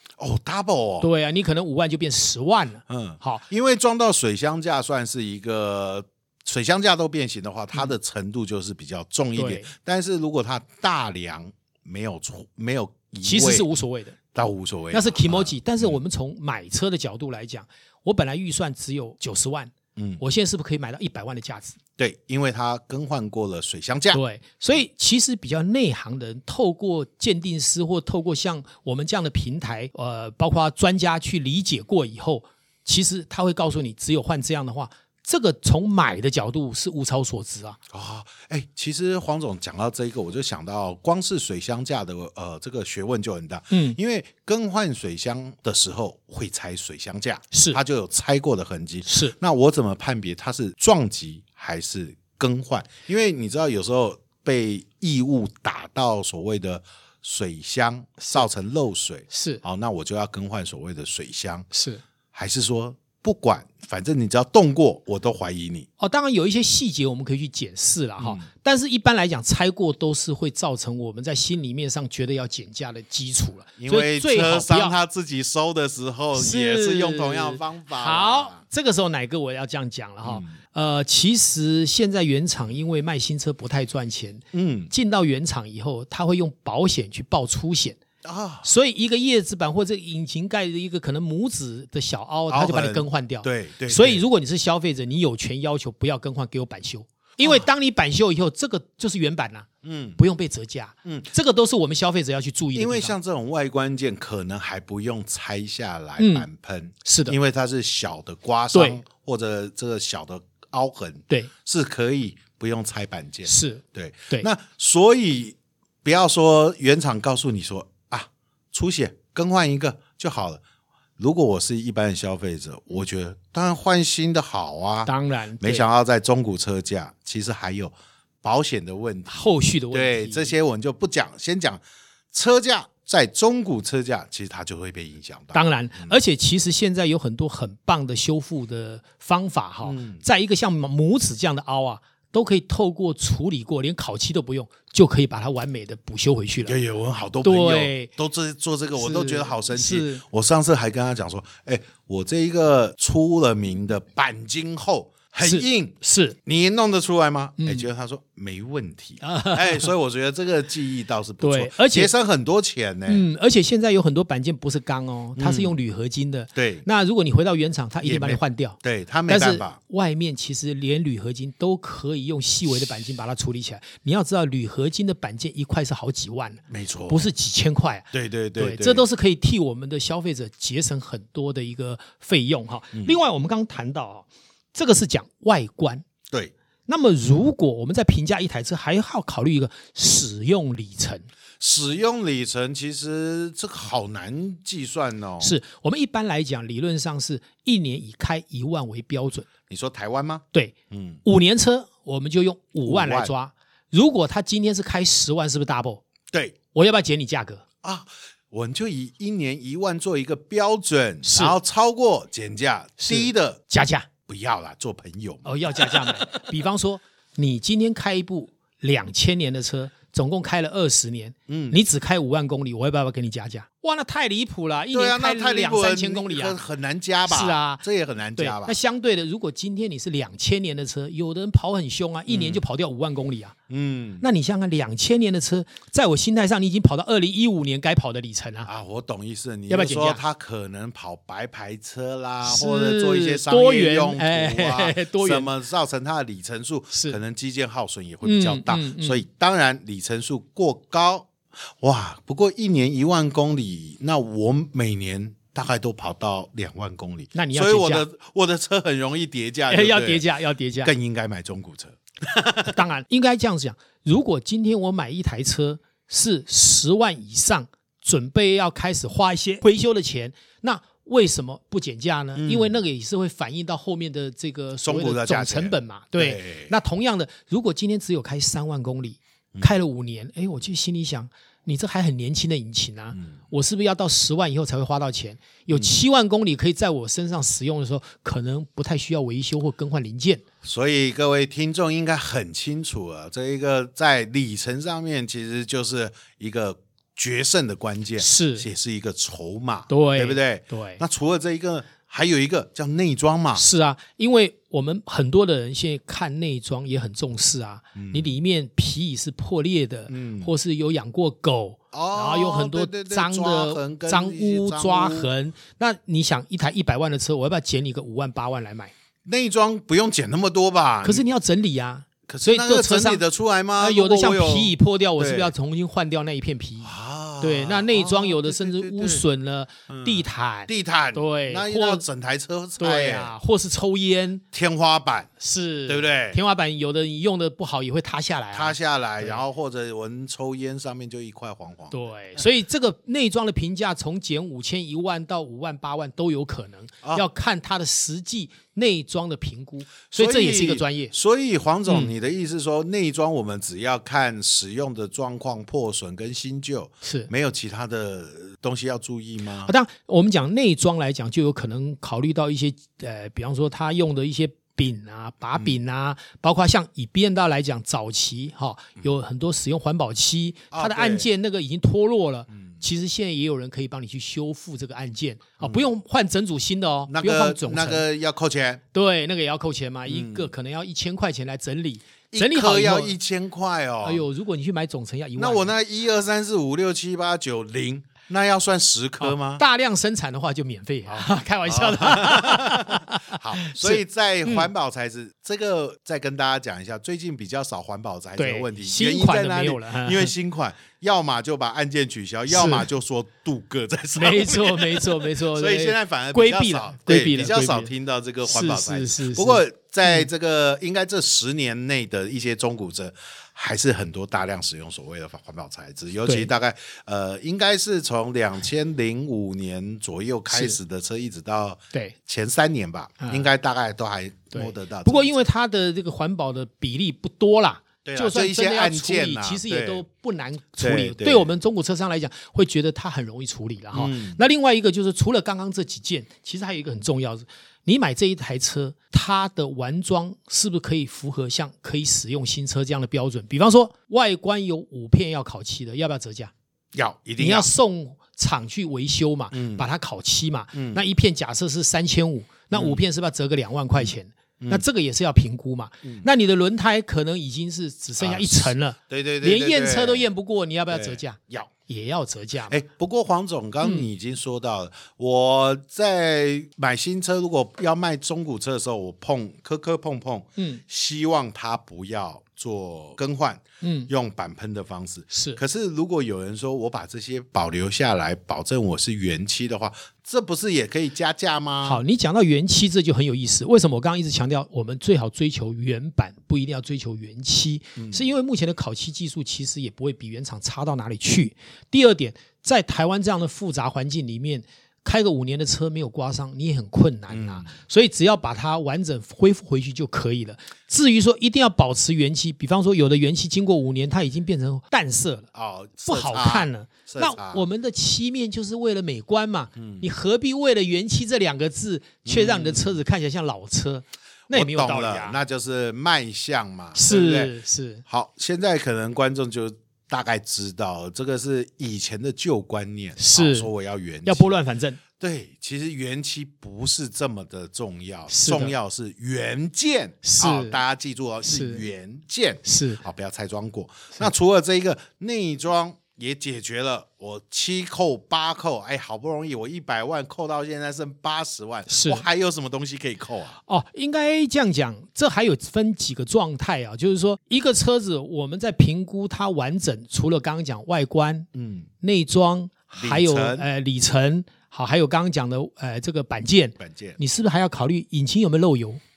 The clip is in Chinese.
哦，double 哦，对啊，你可能五万就变十万了。嗯，好，因为装到水箱架算是一个水箱架都变形的话，它的程度就是比较重一嗯点对。但是如果它大梁没有错，没有移位其实是无所谓的，倒无所谓，那是 k i m o 啊 j i 但是我们从买车的角度来讲，我本来预算只有九十万，嗯，我现在是不是可以买到一百万的价值？对，因为它更换过了水箱 架，对，所以其实比较内行的人，透过鉴定师或透过像我们这样的平台，呃，包括专家去理解过以后，其实他会告诉你，只有换这样的话，这个从买的角度是物超所值啊。啊，哎，其实黄总讲到这一个，我就想到光是水箱架的呃这个学问就很大，嗯，因为更换水箱的时候会拆水箱架，是它就有拆过的痕迹。啊是那我怎么判别它是撞击还是更换？因为你知道有时候被异物打到所谓的水箱，造成漏水，是好，那我就要更换所谓的水箱，是还是说不管，反正你只要动过，我都怀疑你。哦，当然有一些细节我们可以去检视了哈，但是一般来讲，拆过都是会造成我们在心里面上觉得要减价的基础了，因所以为最好车不要商他自己收的时候也是用同样的方法。好，，这个时候奶哥我要这样讲了嗯哈。呃，其实现在原厂因为卖新车不太赚钱，嗯进到原厂以后，他会用保险去报出险，啊，所以一个叶子板或者引擎盖的一个可能拇指的小凹，他就把凹你痕更换掉。。对对，所以，对如果你是消费者，你有权要求不要更换，给我板修。因啊为当你板修以后，这个就是原版啦、嗯，不用被折价。嗯，这个都是我们消费者要去注意的地因方。为像这种外观件可能还不用拆下来嗯板喷，是的因，为它是小的刮伤对或者这个小的凹痕，对，是可以不用拆板件。是，对对那所以不要说原厂告诉你说啊，出血更换一个就好了。如果我是一般的消费者，我觉得当然换新的好啊。当然，没对想到在中古车价，其实还有保险的问题。后续啊的问对题。这些我们就不讲，先讲车价，在中古车价，其实它就会被影响到。当然，而且其实现在有很多很棒的修复的方法哈、嗯在一个像拇指这样的凹啊，都可以透过处理过，连烤漆都不用，就可以把它完美的补修回去有了。有，我好多朋友对都这做这个，我都觉得好神奇是。我上次还跟他讲说，哎，我这一个出了名的钣金厚，很是硬。是你弄得出来吗？哎、嗯结果他说没问 题，哎，所以我觉得这个技艺倒是不错，对而且节省很多钱呢、嗯，而且现在有很多板件不是钢哦，它是用铝合金的。对那如果你回到原厂，它一嗯也定把没你换掉。对，他没但办是法，外面其实连铝合金都可以用细微的板件把它处理起来。你要知道，铝合金的板件一块是好几万，没错，不，是几千块啊。对对对这都是可以替我们的消费者节省很多的一个费用哈。嗯另外，我们刚刚谈到啊，这个是讲外观。对。那么，如果我们在评价一台车，还要考虑一个使用里程。哦使用里程其实这个好难计算哦。，是我们一般来讲，理论上是一年以开一万为标准。你说台湾吗？对，嗯，五年车我们就用五万五万来抓。如果他今天是开十万，是不是 double？对我要不要减你价格？啊，我们就以一年一万做一个标准，是然后超过减价，是低的加价不要啦，做朋友嘛。哦，要加 价买。比方说，你今天开一部两千年的车，总共开了二十年，嗯，你只开五万公里，我要不要给你加价？哇，那太离谱了，一对啊，年那开太离两谱了三千公里你很啊！很难加吧？是啊这也很难对，加吧那？相对的，如果今天你是两千年的车，有的人跑很凶啊，一年就跑掉五万公里啊。嗯，那你想想，两千年的车，在我心态上，你已经跑到二零一五年该跑的里程啊。啊，我懂意思，你要不要减就说价他可能跑白牌车啦，是或者做一些商多业元用途啊哎，多元什么造成它的里程数是可能基建耗损也会比较大，嗯嗯嗯所以当然里程数过高，哇，不过一年一万公里，那我每年。大概都跑到两万公里，那你要所以我减价哎的我的车很容易叠价，啊对不 要对叠，价，要叠价。更应该买中古车。当然，应该这样讲。如果今天我买一台车是十万以上，准备要开始花一些维修的钱，那为什么不减价呢？因为那个也是会反映到后面的这个所谓嗯中古的的价总钱成本嘛。对。对嗯那同样的，如果今天只有开三万公里，开了五年，哎，我就心里想，你这还很年轻的引擎啊。嗯我是不是要到十万以后才会花到钱？有七万公里可以在我身上使用的时候，可能不太需要维修或更换零件。所以各位听众应该很清楚了，这一个在里程上面其实就是一个决胜的关键，是也是一个筹码，对不对？对那除了这一个，还有一个叫内装嘛，是啊，因为我们很多的人现在看内装也很重视啊，你里面皮椅是破裂的，嗯或是有养过狗，哦然后有很多对对对脏抓痕的跟脏一些污脏污抓痕。那你想一台一百万的车，我要不要减你个五万八万来买？内装不用剪那么多吧？可是你要整理啊，可所以那就个车整理上得出来吗？那有的啊如像果我有皮椅破掉，我是不是对要重新换掉那一片皮椅？啊，对，那内装哦有的对甚对至对污对嗯损了地毯，地毯，对那或要整台车拆对耶啊，或是抽烟，天花板是，对不对天花板有的你用的不好也会塌下来、啊，塌下来，对然后或者我们抽烟上面就一块黄黄，对，所以这个内装的评价从减五千、一万到五万、八万都有可能，啊要看它的实际内装的评估，所以这也是一个专业。所以黄总，嗯你的意思说内装我们只要看使用的状况、破损跟新旧，是，没有其他的东西要注意吗啊，？当然我们讲内装来讲，就有可能考虑到一些呃，比方说它用的一些。柄啊，把柄啊，嗯包括像以 B N 大来讲，早期哈、有很多使用环保漆，啊它的对按键那个已经脱落了，嗯其实现在也有人可以帮你去修复这个按键啊、不用换整组新的哦，那不用换个总成。那个要扣钱，对，那个也要扣钱嘛，一个可能要一千块钱来整理，嗯一整理好颗以后要，一千块哦。哎呦，如果你去买总成要一万，啊那我那一二三四五六七八九零，那要算十颗吗？哦哦大量生产的话就免费， 开玩笑的。 好，所以在嗯环保材质、这个，再跟大家讲一下，最近比较少环保材质的对问题，新原因在款的哪没里有 了嗯因为新款要么就把按键取消，要么就说镀铬在 上面。没错，没错，没错。 所以对现在反而规比较避少了，对规避了比较少规避了听到这个环保材是质。是是。不过，在这个应该这十年内的一些中古车，还是很多大量使用所谓的环保材质，尤其对大概呃，应该是从两千零五年左右开始的车，一直到对前三年吧，啊应该大概都还对摸得到。不过因为它的这个环保的比例不多啦。对啦啊就算就一些真的要按处键理，啦其实也对都不难处对理。对对我们中古车商来讲，会觉得它很容易处理了哈嗯。那另外一个就是，除了刚刚这几件，其实还有一个很重要的，你买这一台车，它的完装是不是可以符合像可以使用新车这样的标准？比方说，外观有五片要烤漆的，要不要折价？要嗯一定你要送厂去维修嘛，把它烤漆嘛，嗯那一片假设是三千五，那五片是不是要折个两万块钱？嗯那这个也是要评估嘛。那你的轮胎可能已经是只剩下一层了，对啊对对对连验车都对验不过，你要不要对折价？要。也要嗯折价嘛。哎，不过黄总，刚刚你已经说到了，我在买新车，如果要卖中古车的时候，我碰磕磕碰碰，嗯希望他不要做更换，嗯，用板喷的方式。是可是如果有人说我把这些保留下来，保证我是原漆的话，这不是也可以加价吗？好，你讲到原漆，这就很有意思。为什么我刚刚一直强调，我们最好追求原版，不一定要追求原漆？嗯是因为目前的烤漆技术其实也不会比原厂差到哪里去。第二点，在台湾这样的复杂环境里面。开个五年的车没有刮伤，你也很困难啊，嗯所以只要把它完整恢复回去就可以了。至于说一定要保持原漆，比方说有的原漆经过五年，它已经变成淡色了，哦，不好看了。了。色差嗯那我们的漆面就是为了美观嘛，你何必为了“原漆”这两个字，却让你的车子看起来像老车？那也没有嗯我道懂理了，啊。那就是卖相嘛，对不对是是，好，现在可能观众就大概知道，这个是以前的旧观念，是好说我要原漆要拨。乱反正，对，其实原漆不是这么的重要，是的重要是原件。是好大家记住哦，是是原件。是好，不要拆装过。那除了这一个内装也解决了，我七扣八扣，哎，好不容易我一百万扣到现在剩八十万，是我还有什么东西可以扣啊？哦，应该这样讲，这还有分几个状态啊，就是说一个车子我们在评估它完整，除了刚刚讲外观、嗯，内装，里还有程呃里程，好，还有刚刚讲的呃这个板件，本件你是不是还要考虑引擎有没有漏油？